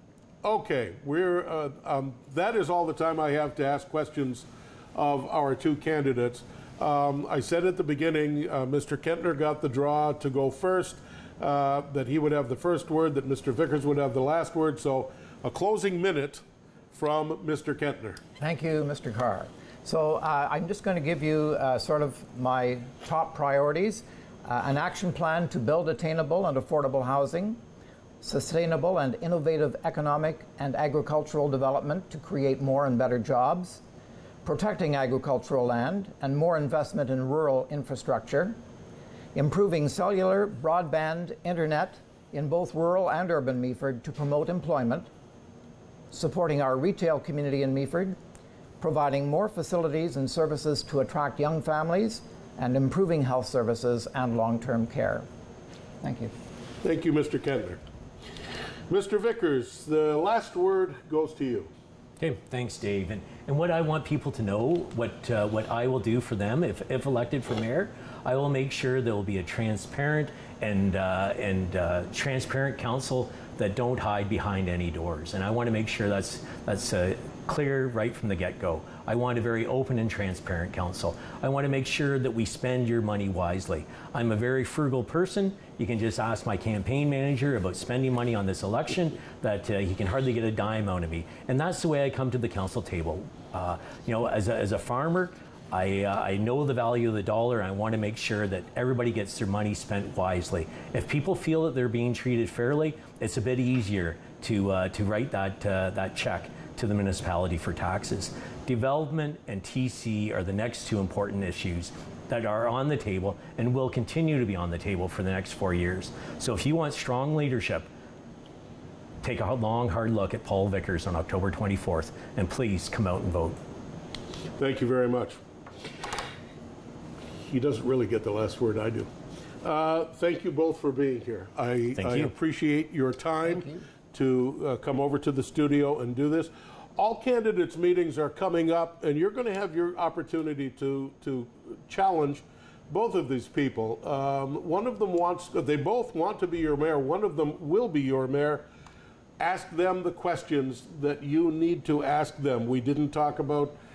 Okay, we're, uh, um, that is all the time I have to ask questions of our two candidates. Um, I said at the beginning, uh, Mr. Kentner got the draw to go first, uh, that he would have the first word, that Mr. Vickers would have the last word. So a closing minute from Mr. Kentner. Thank you, Mr. Carr. So uh, I'm just going to give you uh, sort of my top priorities uh, an action plan to build attainable and affordable housing, sustainable and innovative economic and agricultural development to create more and better jobs, protecting agricultural land and more investment in rural infrastructure, improving cellular, broadband, internet in both rural and urban Meaford to promote employment, supporting our retail community in Meaford, providing more facilities and services to attract young families, and improving health services and long-term care. Thank you. Thank you, Mr. Kentner. Mr. Vickers, the last word goes to you. Okay, thanks, Dave. And, and what I want people to know, what uh, what I will do for them if, if elected for mayor, I will make sure there will be a transparent and uh, and uh, transparent council that don't hide behind any doors. And I want to make sure that's that's uh, clear right from the get-go. I want a very open and transparent council. I want to make sure that we spend your money wisely. I'm a very frugal person. You can just ask my campaign manager about spending money on this election that uh, he can hardly get a dime out of me. And that's the way I come to the council table. Uh, you know, as a, as a farmer, I, uh, I know the value of the dollar. I want to make sure that everybody gets their money spent wisely. If people feel that they're being treated fairly, it's a bit easier to, uh, to write that, uh, that check to the municipality for taxes. Development and TC are the next two important issues that are on the table and will continue to be on the table for the next four years. So if you want strong leadership, take a long, hard look at Paul Vickers on October 24th, and please come out and vote. Thank you very much. He doesn't really get the last word, I do. Uh, thank you both for being here. I, Thank I you. appreciate your time to uh, come over to the studio and do this. All candidates' meetings are coming up, and you're going to have your opportunity to, to challenge both of these people. Um, one of them wants, they both want to be your mayor. One of them will be your mayor. Ask them the questions that you need to ask them. We didn't talk about